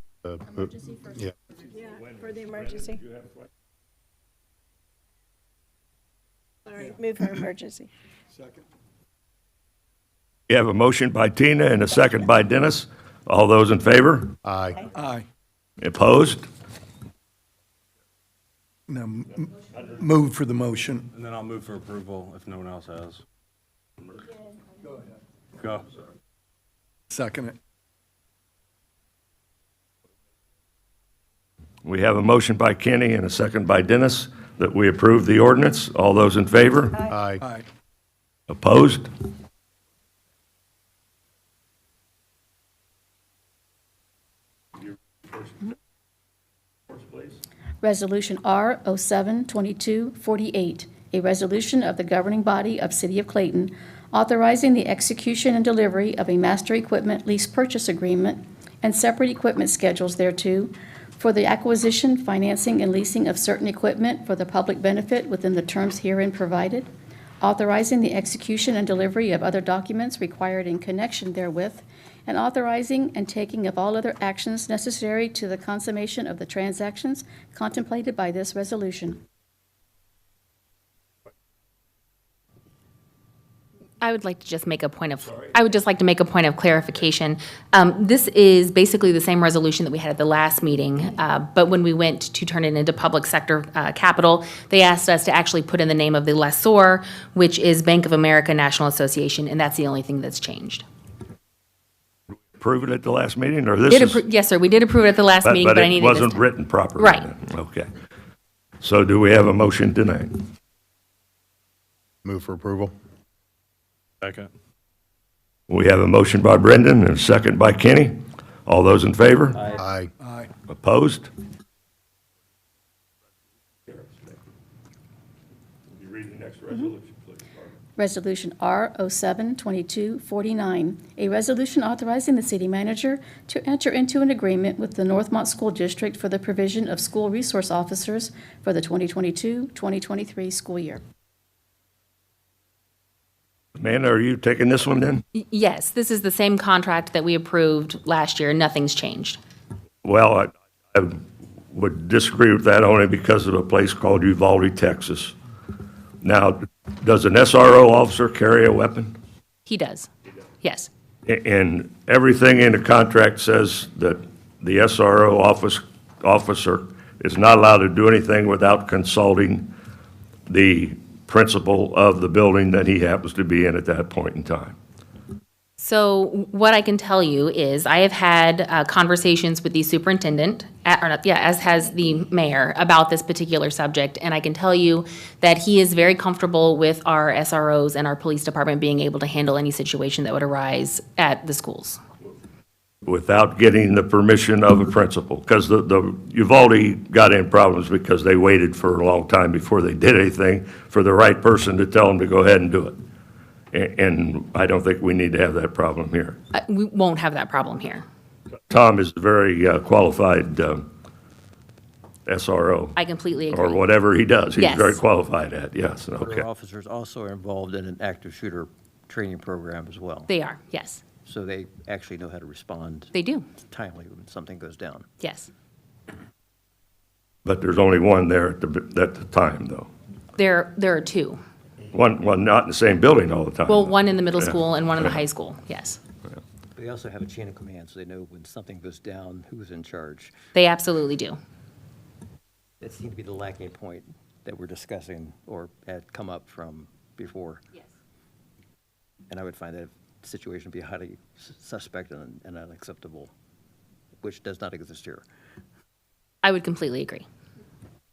Uh, but- Yeah, Yeah, for the emergency. All right, move for emergency. We have a motion by Tina and a second by Dennis. All those in favor? aye. Aye. Opposed? No, m- m- move for the motion. And then I'll move for approval if no one else has. Go ahead. Go. Second it. We have a motion by Kenny and a second by Dennis that we approve the ordinance. All those in favor? Aye. Aye. Opposed? Resolution R 07-2248, a resolution of the governing body of City of Clayton authorizing the execution and delivery of a master equipment lease purchase agreement and separate equipment schedules thereto for the acquisition, financing, and leasing of certain equipment for the public benefit within the terms herein provided, authorizing the execution and delivery of other documents required in connection therewith, and authorizing and taking of all other actions necessary to the consummation of the transactions contemplated by this resolution. I would like to just make a point of, I would just like to make a point of clarification. Um, This is basically the same resolution that we had at the last meeting, uh, but when we went to turn it into public sector uh, capital, they asked us to actually put in the name of the lessor, which is Bank of America National Association, and that's the only thing that's changed. Approved it at the last meeting, or this Did is? appro- Yes, sir, we did approve it at the last meeting, but I it needed this wasn't time. written properly. Right. Okay. So do we have a motion tonight? Move for approval. Second. We have a motion by Brendan and a second by Kenny. All those in favor? Aye. Aye. Opposed? Resolution R 07-2249, a resolution authorizing the city manager to enter into an agreement with the Northmont School District for the provision of school resource officers for the 2022-2023 school year. Amanda, are you taking this one then? Y- Yes, this is the same contract that we approved last year, nothing's changed. Well, I, I would disagree with that only because of a place called Uvalde, Texas. Now, does an SRO officer carry a weapon? He does, yes. A- And everything in the contract says that the SRO office, officer is not allowed to do anything without consulting the principal of the building that he happens to be in at that point in time. So what I can tell you is I have had uh, conversations with the superintendent, uh, or not- yeah, as has the mayor, about this particular subject. And I can tell you that he is very comfortable with our SROs and our police department being able to handle any situation that would arise at the schools. without getting the permission of a principal. Because the, the, you've already got in problems because they waited for a long time before they did anything for the right person to tell them to go ahead and do it. And, and I don't think we need to have that problem here. Uh, We won't have that problem here. Tom is a very uh, qualified um, SRO, I completely or agree. whatever he does. He's Yes. very qualified at, yes, okay. Our officers also are involved in an active shooter training program as well. They are, yes. So they actually know how to respond They do, timely when something goes down. yes. But there's only one there at the, at the time, though. There, there are two. One, one not in the same building all the time. Well, though. one in the middle Mm-hmm. Yeah. school and one in the Yeah. high school, yes. They also have a chain of command, so they know when something goes down, who's in charge. They absolutely do. That seemed to be the lacking point that we're discussing or had come up from before. Yes. And I would find that situation to be highly sus- suspect and and unacceptable, which does not exist here. I would completely agree.